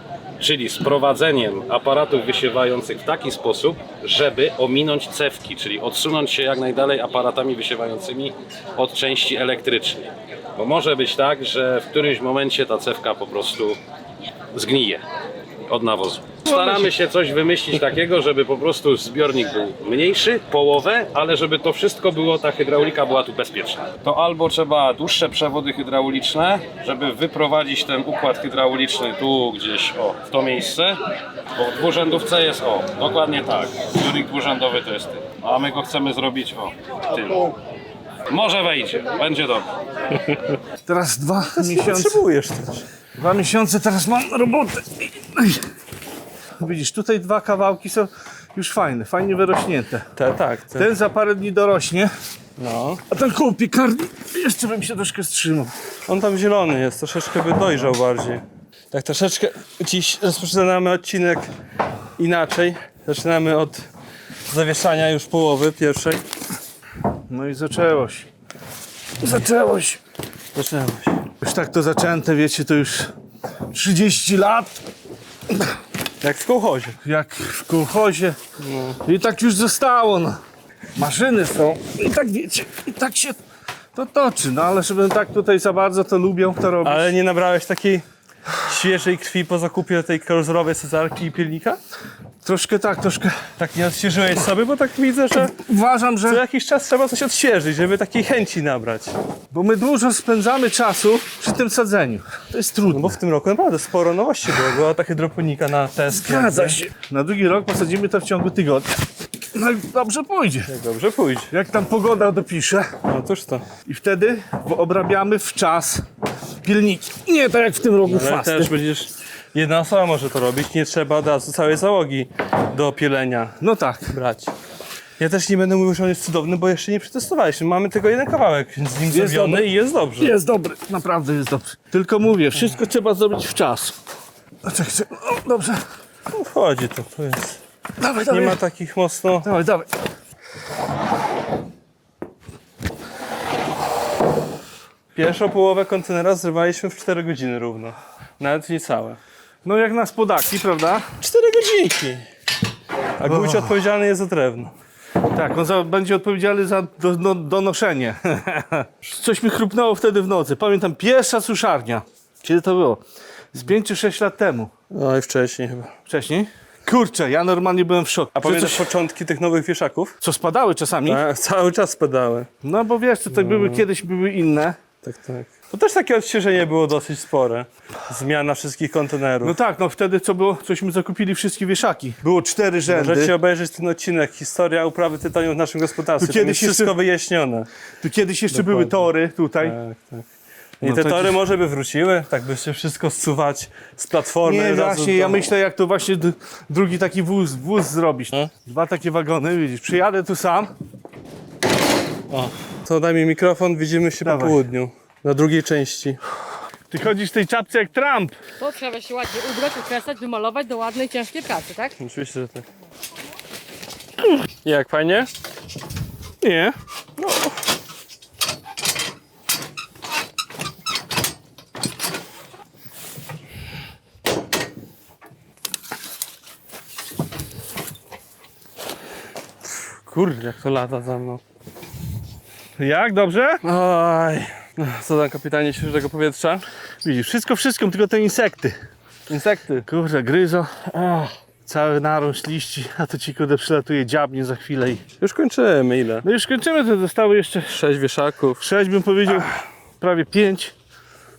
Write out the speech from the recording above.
czyli z prowadzeniem aparatów wysiewających w taki sposób, żeby ominąć cewki, czyli odsunąć się jak najdalej aparatami wysiewającymi od części elektrycznej. Bo może być tak, że w którymś momencie ta cewka po prostu zgnije od nawozu. Staramy się coś wymyślić takiego, żeby po prostu zbiornik był mniejszy, połowę, ale żeby to wszystko było, ta hydraulika była tu bezpieczna. To albo trzeba dłuższe przewody hydrauliczne, żeby wyprowadzić ten układ hydrauliczny tu gdzieś, o, w to miejsce, bo w dwurzędówce jest, o, dokładnie tak, zbiornik dwurzędowy to jest tym, a my go chcemy zrobić, o, tym. Może wejdzie, będzie dobrze. Teraz dwa miesiące... Potrzebujesz też. Dwa miesiące teraz mam robotę. Widzisz, tutaj dwa kawałki są już fajne, fajnie wyrośnięte. Te, tak. Te. Ten za parę dni dorośnie, No. a ten koło piekarni jeszcze bym się troszkę wstrzymał. On tam zielony jest, troszeczkę by dojrzał bardziej. Tak troszeczkę dziś rozpoczynamy odcinek inaczej. Zaczynamy od zawieszania już połowy pierwszej. No i zaczęło się. Zaczęło się. Zaczynamy. Już tak to zaczęte, wiecie, to już 30 lat, Jak w kołchozie. jak w kolchozie. I tak już zostało, no. Maszyny są i tak wiecie, i tak się to toczy, no ale żebym tak tutaj za bardzo to lubią to robić. Ale nie nabrałeś takiej świeżej krwi po zakupie tej kolorowej cezarki i pilnika? Troszkę tak, troszkę. Tak nie odświeżyłeś sobie, bo tak widzę, że Uważam, co że. jakiś czas trzeba coś odświeżyć, żeby takiej chęci nabrać. Bo my dużo spędzamy czasu przy tym sadzeniu. To jest No trudne. bo w tym roku naprawdę sporo nowości było. Była ta hydroponika na test. Zgadza się. Na drugi rok posadzimy to w ciągu tygodnia. No i dobrze pójdzie. Dobrze pójdzie. Jak tam pogoda dopisze. No toż to. I wtedy obrabiamy w czas pilniki. Nie tak jak w tym roku Ale fasty. też będziesz. Jedna osoba może to robić, nie trzeba od razu całej załogi do pielenia No tak. brać. Ja też nie będę mówił, że on jest cudowny, bo jeszcze nie przetestowaliśmy. Mamy tylko jeden kawałek z nim Jest zrobiony dobry. i jest dobrze. Jest dobry. Naprawdę jest dobry. Tylko mówię, wszystko trzeba zrobić w czas. A czekaj, czekaj. O, dobrze. No, Wchodzi to, to jest. Dawaj, Nie dawaj. ma takich mocno. Dawaj, dawaj. Pierwszą połowę kontenera zrywaliśmy w 4 godziny równo. Nawet niecałe. No jak na spodaki, prawda? 4 godzinki! A Guć odpowiedzialny jest za drewno. Tak, on za, będzie odpowiedzialny za do, do, donoszenie. Coś mi chrupnęło wtedy w nocy. Pamiętam, pierwsza suszarnia. Kiedy to było? Z 5 czy 6 lat temu. No i wcześniej chyba. Wcześniej? Kurczę, ja normalnie byłem w szoku. A pamiętasz coś, początki tych nowych wieszaków? co spadały czasami? Tak, cały czas spadały. No bo wiesz, tutaj były kiedyś były inne. Tak, tak. To też takie odświeżenie było dosyć spore. Zmiana wszystkich kontenerów. No tak, no wtedy co było, cośmy zakupili wszystkie wieszaki. Było cztery rzędy. Możecie obejrzeć ten odcinek Historia uprawy tytoniu w naszym gospodarstwie. Tu kiedyś jest wszystko wyjaśnione. Tu kiedyś jeszcze były tory tutaj. Tak, tak. I No te to tory dziś- może by wróciły, tak by się wszystko zsuwać z platformy. Nie, razu właśnie, do- ja myślę jak to właśnie d- drugi taki wóz, wóz zrobić. No. Dwa takie wagony, widzisz, przyjadę tu sam. O, to daj mi mikrofon, widzimy się po Dawaj. południu na drugiej części. Ty chodzisz w tej czapce jak Trump. To trzeba się ładnie ubrać, ukresać, wymalować do ładnej, ciężkiej pracy, tak? Oczywiście, że tak. Jak, fajnie? Nie. No. Kurde, jak to lata za mną. Jak, dobrze? Oj. Co tam, kapitanie świeżego powietrza? Widzisz, wszystko wszystko, tylko te insekty. Insekty. Kurde, gryzo. Cały narąż liści, a to ci kurde przylatuje dziabnie za chwilę i... Już kończymy, ile? No już kończymy, to zostały jeszcze Sześć wieszaków. sześć, bym powiedział, prawie pięć.